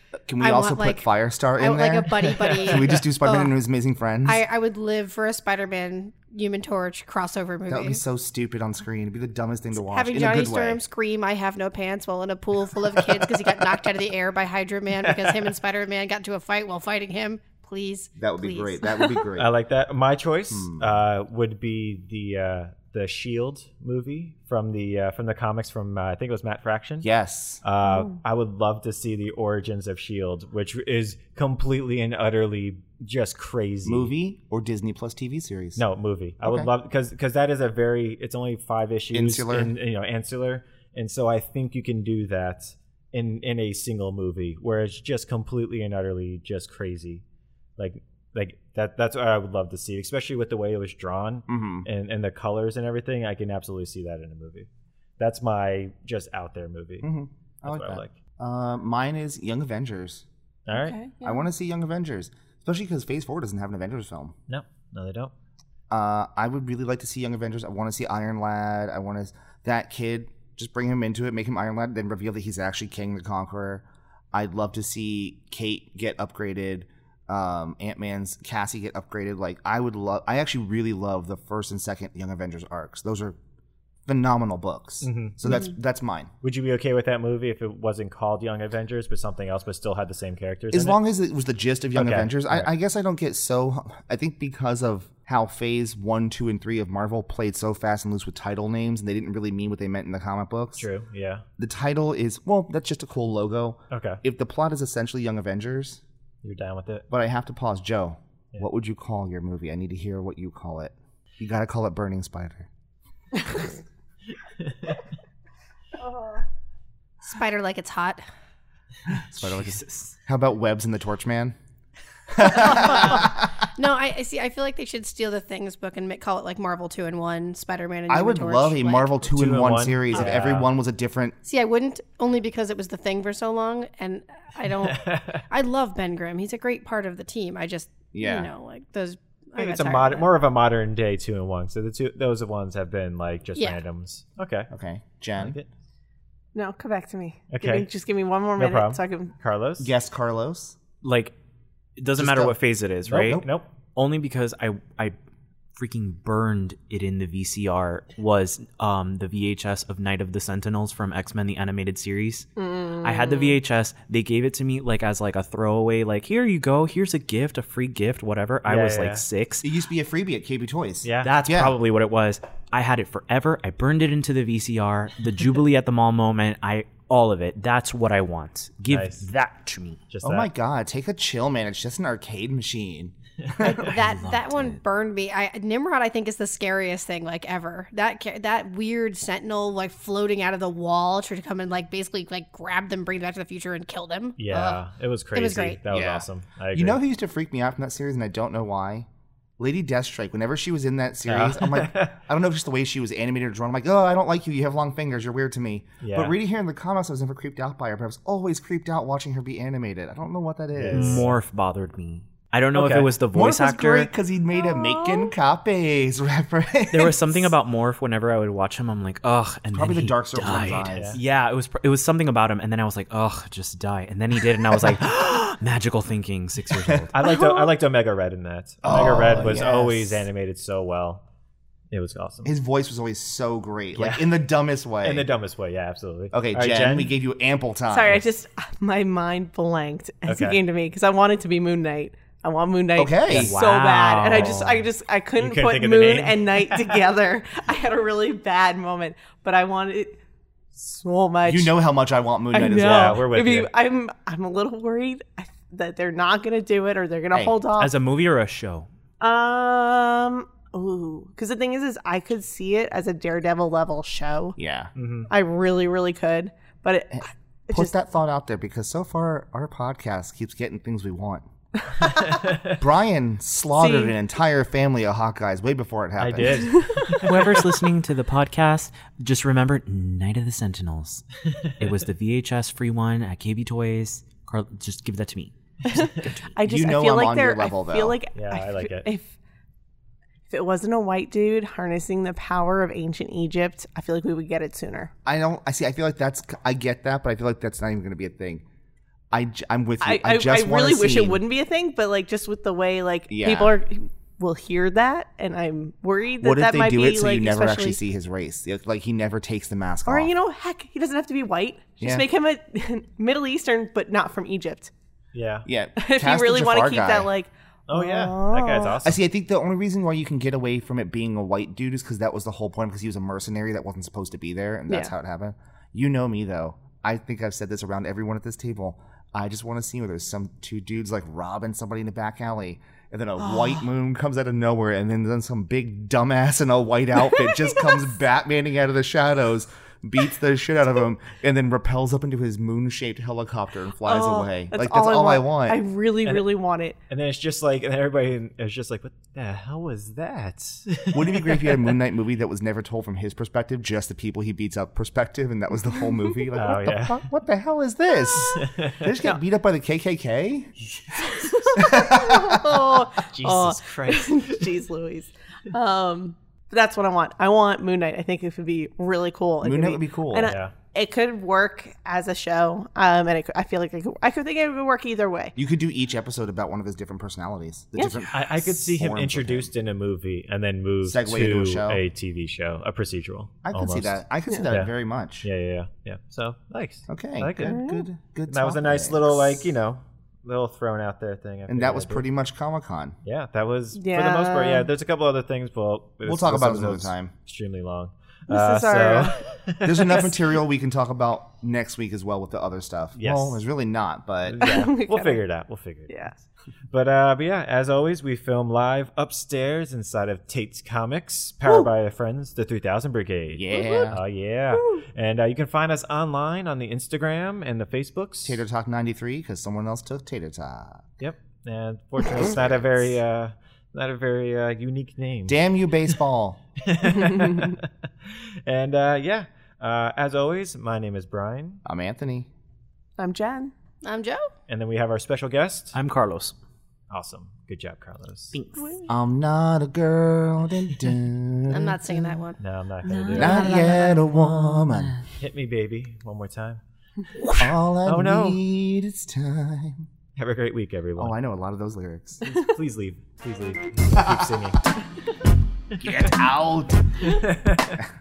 Can we I also want, put like- Firestar I in would like there? a buddy buddy. Can we just do Spider-Man Oh. and His Amazing Friends? I, I would live for a Spider-Man Human Torch crossover movie. that would be so stupid on screen. It'd be the dumbest thing to watch. Having in a Johnny good way. Storm scream, "I have no pants!" while in a pool full of kids because he got knocked out of the air by Hydra Man because him and Spider Man got into a fight while fighting him. Please, That would be please. great. That would be great. I like that. My choice uh, would be the uh, the Shield movie from the uh, from the comics from uh, I think it was Matt Fraction. yes. Uh, I would love to see the origins of Shield, E which is completely and utterly just crazy. Movie or Disney Plus TV series? No movie. I Okay. would love because because that is a very it's only five issues Insular. and you know ansular, and so I think you can do that in in a single movie where it's just completely and utterly just crazy, like like that. That's what I would love to see, especially with the way it was drawn Mm-hmm. and and the colors and everything. I can absolutely see that in a movie. That's my just out there movie. Mm-hmm. I That's like what that. Uh, mine is Young Avengers. All right. I want to see Young Avengers, especially because Phase Four doesn't have an Avengers film. No, no, they don't. Uh, I would really like to see Young Avengers. I want to see Iron Lad. I want to that kid. Just bring him into it, make him Iron Lad, then reveal that he's actually King the Conqueror. I'd love to see Kate get upgraded. Um, Ant Man's Cassie get upgraded. Like I would love. I actually really love the first and second Young Avengers arcs. Those are phenomenal books. Mhm. So that's that's mine. Would you be okay with that movie if it wasn't called Young Avengers but something else, but still had the same characters? as in long as it was the gist of Young Okay, Avengers, alright. I, I guess I don't get so. I think because of how Phase One, Two, and Three of Marvel played so fast and loose with title names, and they didn't really mean what they meant in the comic books. it? True. Yeah. The title is well, that's just a cool logo. Okay. If the plot is essentially Young Avengers, You're down with it. but I have to pause, Joe. Yeah. What would you call your movie? I need to hear what you call it. You gotta call it Burning Spider. Spider like it's hot. Spider like How about Webs and the Torch Man? No, I, I see. I feel like they should steal the Things book and make, call it like Marvel Two in One Spider Man. and I Human would Torch, love a like- Marvel two, in in one, one? series if Yeah. every one was a different. See, I wouldn't only because it was the thing for so long, and I don't. I love Ben Grimm. He's a great part of the team. I just, Yeah. you know, like those. I think got it's a tired of modern, that. more of a modern day two and one. So the two, those ones have been like just Yeah. randoms. Okay. Okay, I Jen. like it. No, come back to me. Give Okay. me- just give me one more No minute problem. so I can. Carlos. Yes, Carlos. Like, it doesn't Just matter go. what phase it is, Nope, right? Nope. nope. Only because I I freaking burned it in the VCR was um the VHS of Night of the Sentinels from X Men the animated series. mm. I had Mm. the VHS. They gave it to me like as like a throwaway, like here you go, here's a gift, a free gift, whatever. I Yeah, was yeah, like yeah. six. It used to be a freebie at KB Toys. Yeah. That's Yeah. probably what it was. I had it forever. I burned it into the VCR. The Jubilee at the Mall moment. I all of it. That's what I want. Give Nice. that to me. just Oh that. my god, take a chill, man. It's just an arcade machine. that that one burned me. I Nimrod, I think, is the scariest thing like ever. That ca- that weird sentinel like floating out of the wall, trying to come and like basically like grab them, bring them back to the future, and kill them. Yeah. Ugh. It was crazy. Uh, great. That was Yeah. awesome. I agree. You know who used to freak me out from that series, and I don't know why? Lady Deathstrike. Whenever she was in that series, I'm like, I don't know if it's just the way she was animated or drawn. I'm like, oh, I don't like you. You have long fingers. You're weird to me. Yeah. But reading here in the comments, I was never creeped out by her, but I was always creeped out watching her be animated. I don't know what that Mm. is. Morph bothered me. I don't know if Okay. it was the voice Morph is actor. great because he made a making copies reference. There was something about Morph. Whenever I would watch him, I'm like, ugh. And Probably then the he dark circles in his died. eyes. Yeah, it was. pr- It was something about him, and then I was like, ugh, just die. And then he did, and I was like, magical thinking, six years old. I liked I liked Omega Red in that. Omega Oh, Red was yes. always animated so well. It was awesome. His voice was always so great, like Yeah. in the dumbest way. in the dumbest way, yeah, absolutely. Okay, All right, Jen, we gave you ample time. Sorry, I just my mind blanked as he Okay. came to me because I wanted to be Moon Knight. I want Moon Knight Okay. so bad, and I just, Wow. I just, I couldn't couldn't put think of the Moon name? and Night together. I had a really bad moment, but I wanted it so much. You know how much I want Moon Knight I know. as well. we're with If you. I'm, I'm a little worried that they're not going to do it, or they're going to Hey, hold off. As a movie or a show? um, ooh, because the thing is, is I could see it as a Daredevil level show. Yeah. Mm-hmm. Mm. I really, really could. But Eh. it, it Put just that thought out there because so far our podcast keeps getting things we want. Brian slaughtered See? an entire family of Hawkeyes way before it I happened. did. Whoever's listening to the podcast, just remember Night of the Sentinels. It was the VHS free one at KB Toys. Carl, just give that to me. I just You know I feel I'm like on they're your level, I though. feel like Yeah, I like fe- it. If if it wasn't a white dude harnessing the power of ancient Egypt, I feel like we would get it sooner. I don't. I see. I feel like that's. I get that, but I feel like that's not even going to be a thing. I, j- I'm with you. I, I, I, I just want really a wish it scene. wouldn't be a thing, but like just with the way like Yeah. people are will hear that, and I'm worried that What if that they might do be it so like you never especially, actually see his race? Like- Like he never takes the mask or off. you know, heck, he doesn't have to be white. Just Yeah. make him a Middle Eastern, but not from Egypt. yeah. yeah. If you really want to keep that like. Oh yeah, that guy's I awesome. see. I think the only reason why you can get away from it being a white dude is because that was the whole point. Because he was a mercenary that wasn't supposed to be there, and that's Yeah. how it happened. You know me though. I think I've said this around everyone at this table. I just want to see where there's some two dudes like robbing somebody in the back alley, and then a white moon comes out of nowhere, and then, then some big dumbass in a white outfit just comes Batmaning out of the shadows, beats the shit out of him, and then repels up into his moon-shaped helicopter and flies oh, away. like that's all, I want. I really, really want it. and then it's just like, and everybody is just like, "What the hell was that?" Wouldn't it be great if you had a Moon Knight movie that was never told from his perspective, just the people he beats up perspective, and that was the whole movie? Like, Oh, what, the yeah. fuck? what the hell is this? They just get beat up by the KKK? Oh, Jesus Christ! Jeez Louise. Um, but that's what I want. I want Moon Knight. I think it would be really cool. It Moon could Knight would be cool. And Yeah. I, it could work as a show. Um, and it could, I feel like it could, I could think it would work either way. You could do each episode about one of his different personalities. The different I, I could see him forms of introduced in a movie and then move Segue to into a show. a TV show, a procedural. I could see almost. that. I could see that Yeah. very much. Yeah, yeah, yeah. yeah. So thanks. Okay. I like good, it. good, good, And that was a nice topics. little, like you know, little thrown out there thing. I And figured that was I'd do. pretty much Comic Con. Yeah, that was for the most part. Yeah, Yeah. there's a couple other things. Well, We'll talk about it another episode's time. Extremely long. This Uh, is our- so- There's enough material we can talk about next week as well with the other stuff. Yes. Well, there's really not, but Yeah, We we'll gotta- figure it out. We'll figure it. out. Yeah. But uh, but yeah, as always, we film live upstairs inside of Tate's Comics, powered by our friends, the 3000 Brigade. yeah. Oh yeah. And uh, you can find us online on the Instagram and the Facebooks. Tater Talk 93 because someone else took Tater Talk. Yep. And fortunately, it's not a very uh, not a very uh, unique name. Damn you, baseball. and uh, yeah, uh, as always, my name is Brian, I'm Anthony. I'm Jen. I'm Joe. and then we have our special guest. I'm Carlos. awesome. Good job, Carlos. I'm not a girl. Dun, dun. I'm not singing that one. No, I'm not gonna do Not yet a woman. it. Hit me, baby, one more time. All I Oh, no. need is time. Have a great week, everyone. Oh, I know a lot of those lyrics. Please leave. Please leave. Keep singing. Get out.